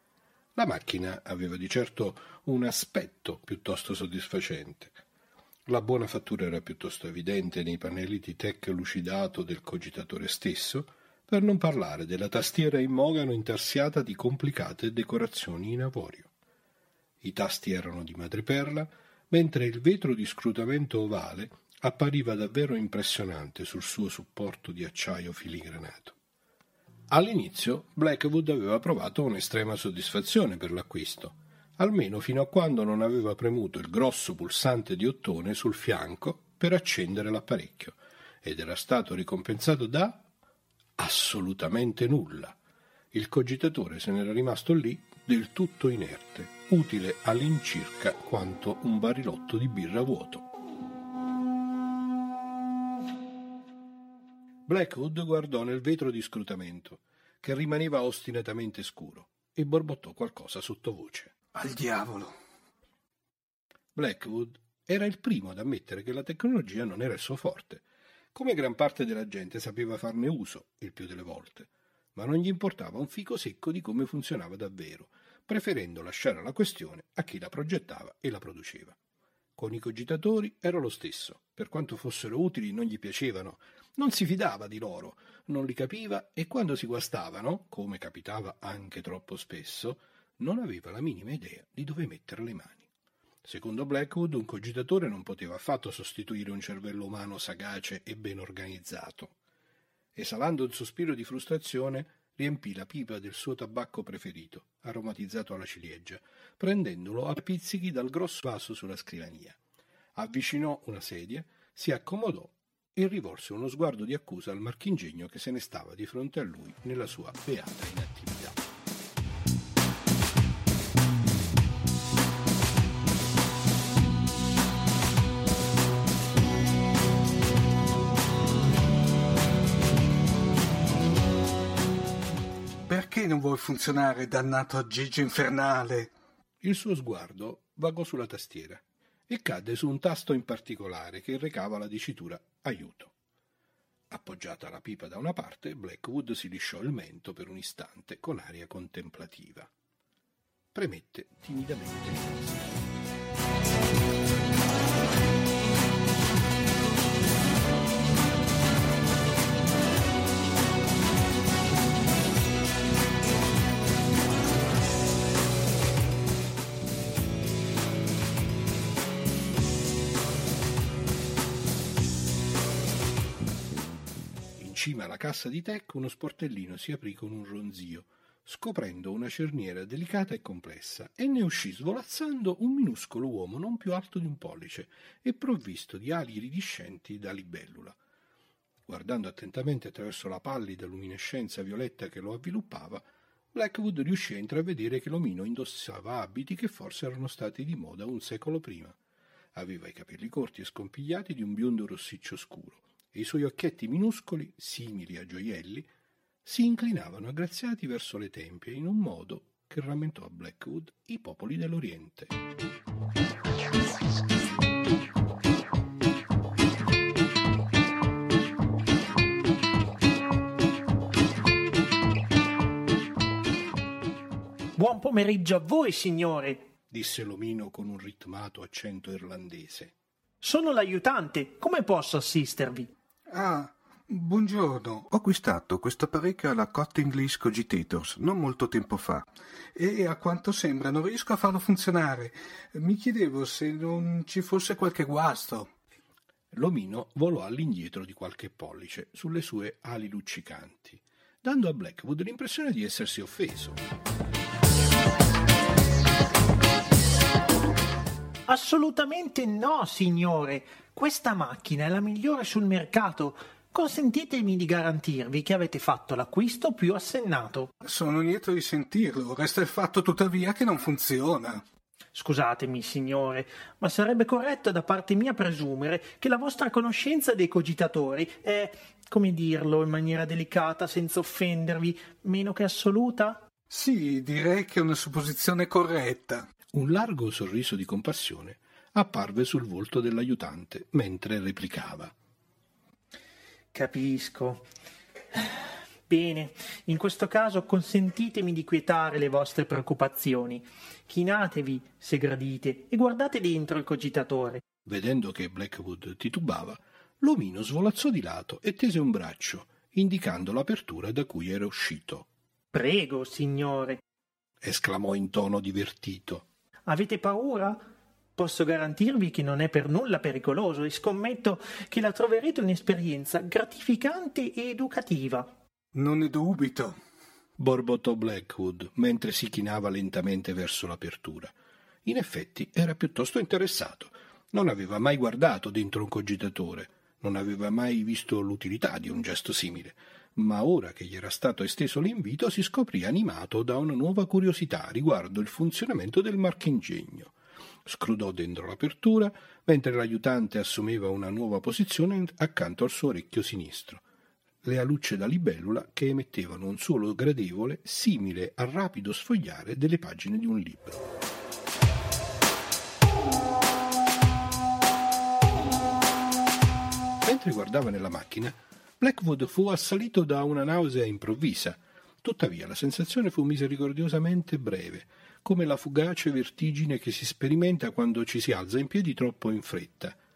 La macchina aveva di certo un aspetto piuttosto soddisfacente. La buona fattura era piuttosto evidente nei pannelli di tech lucidato del cogitatore stesso, per non parlare della tastiera in mogano intarsiata di complicate decorazioni in avorio. I tasti erano di madreperla, mentre il vetro di scrutamento ovale appariva davvero impressionante sul suo supporto di acciaio filigranato. All'inizio Blackwood aveva provato un'estrema soddisfazione per l'acquisto, almeno fino a quando non aveva premuto il grosso pulsante di ottone sul fianco per accendere l'apparecchio, ed era stato ricompensato da assolutamente nulla. Il cogitatore se n'era rimasto lì del tutto inerte, utile all'incirca quanto un barilotto di birra vuoto. Blackwood guardò nel vetro di scrutamento, che rimaneva ostinatamente scuro, e borbottò qualcosa sottovoce. Al diavolo! Blackwood era il primo ad ammettere che la tecnologia non era il suo forte come gran parte della gente sapeva farne uso, il più delle volte, ma non gli importava un fico secco di come funzionava davvero, preferendo lasciare la questione a chi la progettava e la produceva. Con i cogitatori era lo stesso, per quanto fossero utili non gli piacevano, non si fidava di loro, non li capiva e quando si guastavano, come capitava anche troppo spesso, non aveva la minima idea di dove mettere le mani. Secondo Blackwood, un cogitatore non poteva affatto sostituire un cervello umano sagace e ben organizzato. Esalando un sospiro di frustrazione, riempì la pipa del suo tabacco preferito, aromatizzato alla ciliegia, prendendolo a pizzichi dal grosso vaso sulla scrivania. Avvicinò una sedia, si accomodò e rivolse uno sguardo di accusa al marchingegno che se ne stava di fronte a lui nella sua beata inattività. Non vuoi funzionare, dannato aggeggio infernale? Il suo sguardo vagò sulla tastiera e cadde su un tasto in particolare che recava la dicitura aiuto. Appoggiata la pipa da una parte, Blackwood si lisciò il mento per un istante con aria contemplativa. Premette timidamente cima alla cassa di tech uno sportellino si aprì con un ronzio, scoprendo una cerniera delicata e complessa, e ne uscì svolazzando un minuscolo uomo non più alto di un pollice e provvisto di ali iridiscenti da libellula. Guardando attentamente attraverso la pallida luminescenza violetta che lo avviluppava, Blackwood riuscì a intravedere che l'omino indossava abiti che forse erano stati di moda un secolo prima. Aveva i capelli corti e scompigliati di un biondo rossiccio scuro e i suoi occhietti minuscoli, simili a gioielli, si inclinavano aggraziati verso le tempie in un modo che rammentò a Blackwood i popoli dell'Oriente. Buon pomeriggio a voi, signore, disse l'omino con un ritmato accento irlandese. Sono l'aiutante. Come posso assistervi? Ah, buongiorno. Ho acquistato questo apparecchio alla Cottingley's Cogitators non molto tempo fa e a quanto sembra non riesco a farlo funzionare. Mi chiedevo se non ci fosse qualche guasto. L'omino volò all'indietro di qualche pollice sulle sue ali luccicanti, dando a Blackwood l'impressione di essersi offeso. Assolutamente no, signore. Questa macchina è la migliore sul mercato. Consentitemi di garantirvi che avete fatto l'acquisto più assennato. Sono lieto di sentirlo, resta il fatto tuttavia che non funziona. Scusatemi, signore, ma sarebbe corretto da parte mia presumere che la vostra conoscenza dei cogitatori è, come dirlo in maniera delicata, senza offendervi, meno che assoluta? Sì, direi che è una supposizione corretta. Un largo sorriso di compassione apparve sul volto dell'aiutante mentre replicava. Capisco. Bene, in questo caso consentitemi di quietare le vostre preoccupazioni. Chinatevi, se gradite, e guardate dentro il cogitatore. Vedendo che Blackwood titubava, l'omino svolazzò di lato e tese un braccio, indicando l'apertura da cui era uscito. Prego, signore, esclamò in tono divertito. Avete paura? Posso garantirvi che non è per nulla pericoloso e scommetto che la troverete un'esperienza gratificante e educativa. Non ne dubito, borbottò Blackwood mentre si chinava lentamente verso l'apertura. In effetti era piuttosto interessato. Non aveva mai guardato dentro un cogitatore, non aveva mai visto l'utilità di un gesto simile, ma ora che gli era stato esteso l'invito si scoprì animato da una nuova curiosità riguardo il funzionamento del marchingegno. Scrudò dentro l'apertura, mentre l'aiutante assumeva una nuova posizione accanto al suo orecchio sinistro le alucce da libellula che emettevano un suono gradevole simile al rapido sfogliare delle pagine di un libro. Mentre guardava nella macchina, Blackwood fu assalito da una nausea improvvisa. Tuttavia la sensazione fu misericordiosamente breve, come la fugace vertigine che si sperimenta quando ci si alza in piedi troppo in fretta.